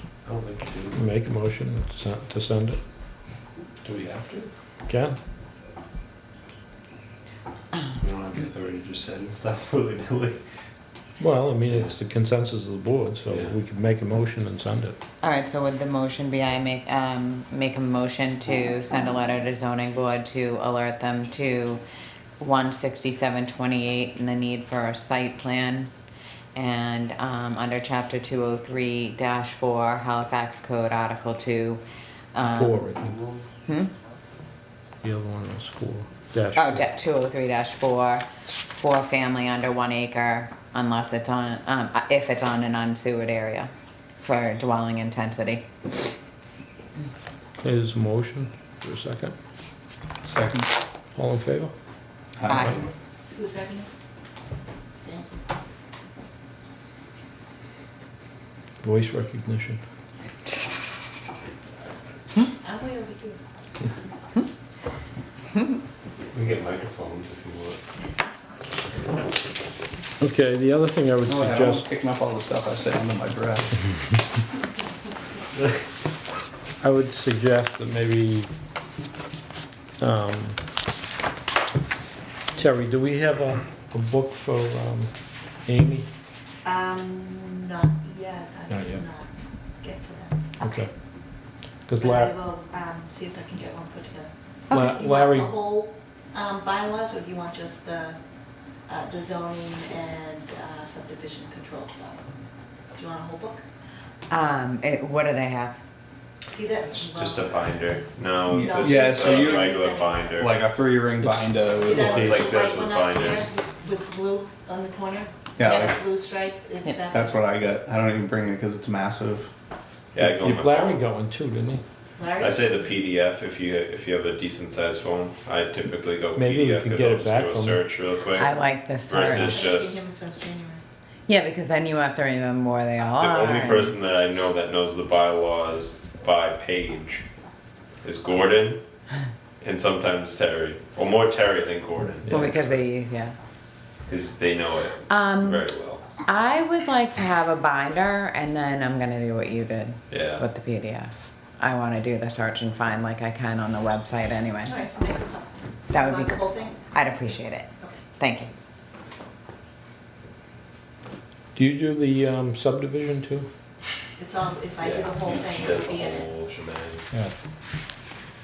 don't think we do. Make a motion sen- to send it. Do we have to? Ken? We don't have the authority to just send stuff willy-nilly. Well, I mean, it's the consensus of the board, so Yeah. we could make a motion and send it. All right, so would the motion be I make, um, make a motion to send a letter to zoning board to alert them to one sixty-seven twenty-eight and the need for a site plan? And, um, under chapter two oh three dash four Halifax Code Article two. Uh, um, Four, I think. Hmm? The other one was four. Dash. Oh, da- two oh three dash four, for family under one acre unless it's on, um, if it's on an unsewered area for dwelling intensity. Is motion for a second. Second. All in favor? Aye. Who seconded? Dan? Voice recognition. I'm way over here. We can get microphones if you want. Okay, the other thing I would Oh, yeah, I was suggest, picking up all the stuff I said under my breath. I would suggest that maybe, um, Terry, do we have a, a book for, um, Amy? Um, not yet, I Not did yet. not get to that. Okay. Cause But I La- will, um, see if I can get one put together. La- Do you want Larry, the whole, um, bylaws, or do you want just the, uh, the zoning and uh, subdivision control stuff? Do you want a whole book? Um, it, what do they have? See that? It's just a binder. No, Yeah. it's Yeah, just so a you- regular binder. Like a three ring It's- binder. See With that It's yeah, like little this white with one up there binders. With blue on the corner? like, Blue stripe, it's that. that's what I got. I don't even bring it because it's massive. Yeah, I go on my Larry phone. got one too, didn't he? Larry? I say the PDF if you, if you have a decent sized phone. I typically go Maybe we PDF could because get I'll it back just do from- a search real quick. I like this I haven't search. Versus- It's just- seen him since January. Yeah, because then you have to remember where they all The are. only person that I know that knows the bylaws by page is Gordon and sometimes Terry, or more Terry than Gordon, Well, because they, yeah. because they know it Um, very well. I would like to have a binder, and then I'm gonna do what you did Yeah. with the PDF. I want to do the search and find like I can on the website anyway. All right, so maybe. That would be Want the good. whole thing? I'd appreciate it. Okay. Thank you. Do you do the, um, subdivision too? It's all, if I do the whole thing, it That's would the be in it. whole shebang. Yeah.